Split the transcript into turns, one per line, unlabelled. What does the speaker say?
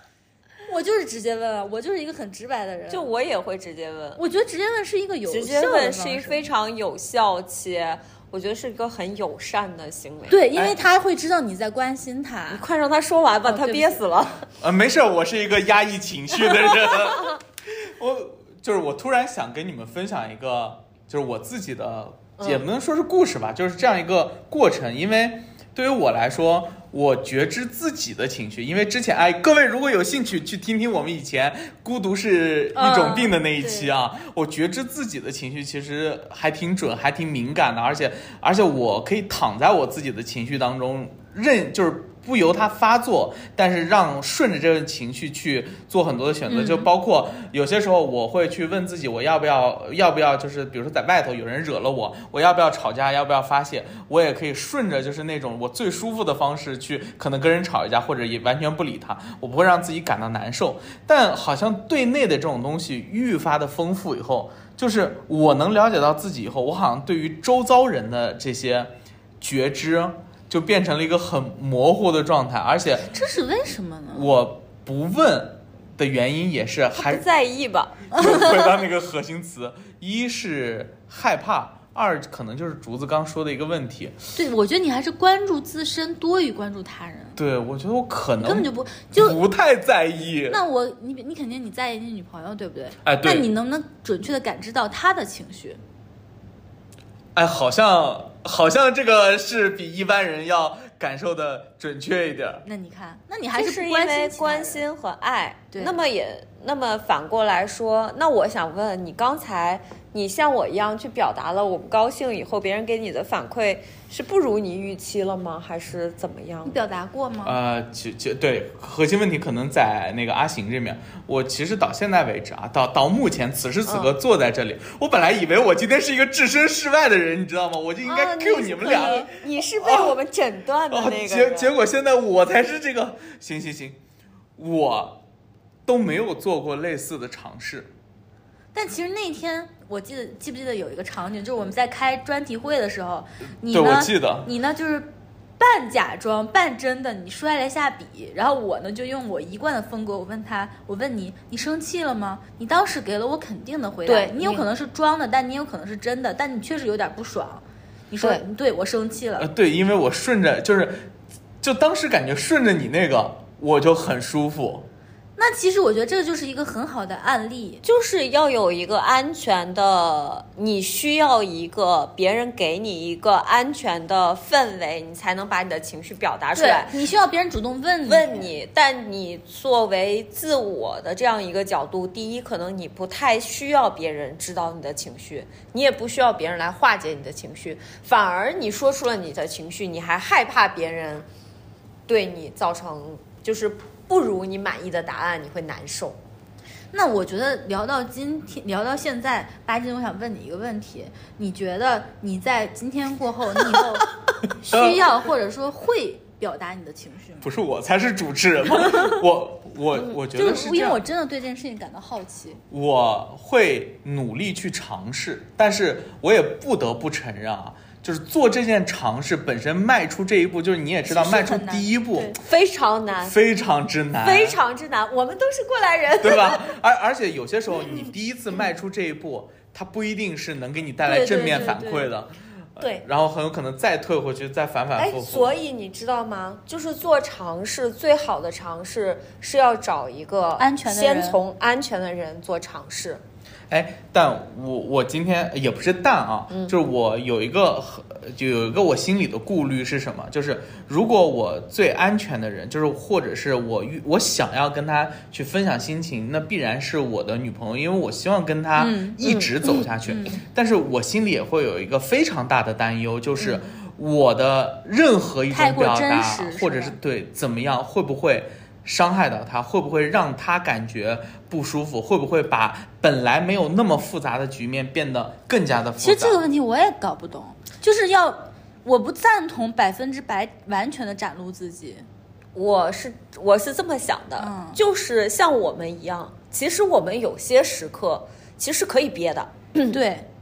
我就是直接问啊，我就是一个很直白的人。
就我也会直接问，
我觉得直接问是一个有效
直
的
接问是
方
一
式
非常有效且我觉得是一个很友善的行为。，
对，因
哎
为他会知道你在关心他。
你快让他说完吧，
哦
他
对不
憋
起
死了。
呃，没事儿，我是一个压抑情绪的人。 我就是我突然想跟你们分享一个，就是我自己的，也不能说是故事吧，就是这样一个过程。因为对于我来说，我觉知自己的情绪，因为之前哎，各位如果有兴趣去听听我们以前《孤独是一种病》的那一期啊，我觉知自己的情绪其实还挺准，还挺敏感的，而且而且我可以躺在我自己的情绪当中，任就是。不由它发作，但是让顺着这个情绪去做很多的选择，就包括有些时候我会去问自己，我要不要要不要就是比如说在外头有人惹了我，我要不要吵架，要不要发泄，我也可以顺着就是那种我最舒服的方式去，可能跟人吵一架，或者也完全不理他，我不会让自己感到难受。但好像对内的这种东西愈发的丰富以后，就是我能了解到自己以后，我好像对于周遭人的这些觉知。就变成了一个很模糊的状态，而且
这是为什么呢？
我不问的原因也是还
不在意吧？
回到那个核心词， 一是害怕，二可能就是竹子刚说的一个问题。
对，我觉得你还是关注自身多于关注他人，
对我觉得我可能
根本就不就。
不太在意。
那我你你肯定你在意你女朋友对不对？
哎对
那你能不能准确的感知到她的情绪？
哎，好像好像这个是比一般人要感受的准确一点儿。
那你看，那你还
就是是
不
因
关心
为
其他
关
人
心和爱。
对
那么也那么反过来说，那我想问你，刚才你像我一样去表达了我不高兴以后，别人给你的反馈是不如你预期了吗？还是怎么样
你？表达过吗？
呃，其其对核心问题可能在那个阿行这面。我其实到现在为止啊，到到目前此时此
嗯
刻坐在这里，我本来以为我今天是一个置身事外的人，你知道吗？我就应该
啊
Q 你们俩。
你你是被我们诊断的
哦，
那个
结
人。
结果现在我才是这个，行行行，我都没有做过类似的尝试。
但其实那天我记得，记不记得有一个场景，就是我们在开专题会的时候，你呢，
对我记得
你呢就是半假装半真的，你摔了一下笔，然后我呢就用我一贯的风格，我问他，我问你，你生气了吗？你当时给了我肯定的回答，
对
你有
你
可能是装的，但你有可能是真的，但你确实有点不爽。你说
对
对我生气了，
呃，对，因为我顺着就是，就当时感觉顺着你那个，我就很舒服。
那其实我觉得这个就是一个很好的案例，
就是要有一个安全的，你需要一个别人给你一个安全的氛围，你才能把你的情绪表达出
对
来。
你需要别人主动问你
问你，但你作为自我的这样一个角度，第一，可能你不太需要别人知道你的情绪，你也不需要别人来化解你的情绪，反而你说出了你的情绪，你还害怕别人对你造成就是不如你满意的答案，你会难受。
那我觉得聊到今天，聊到现在，巴金，我想问你一个问题：你觉得你在今天过后，你以后需要或者说会表达你的情绪吗？
不是我才是主持人吗？ 我我我觉
就
得是
是因
这
为我
样，
真的对这件事情感到好奇。
我会努力去尝试，但是我也不得不承认啊，就是做这件尝试本身迈出这一步，就是你也知道，
其实
迈出
很难
第一步
对
非常难，
非常之难，
非常之难。我们都是过来人，
对吧？而而且有些时候，你第一次迈出这一步，它不一定是能给你带来
对对
正面
对
反
对
馈的，呃
对
然后很有可能再退回去，再反反
哎
复，复。
所以你知道吗？就是做尝试，最好的尝试是要找一个
安全的人
先从安全的人做尝试。
哎，但我我今天也不是但啊，
嗯
就是我有一个很就有一个我心里的顾虑是什么？就是如果我最安全的人，就是或者是我遇我想要跟他去分享心情，那必然是我的女朋友，因为我希望跟她
嗯
一直走下去。但是我心里也会有一个非常大的担忧，就是我的任何一
嗯太
种
过
表
真
达
实，是
或者是
吧
对怎么样，会不会？伤害到他，会不会让他感觉不舒服？会不会把本来没有那么复杂的局面变得更加的复杂？
其实这个问题我也搞不懂，就是要我不赞同百分之百完全的展露自己。
我是我是这么想的，
嗯
就是像我们一样，其实我们有些时刻其实可以憋的。
对，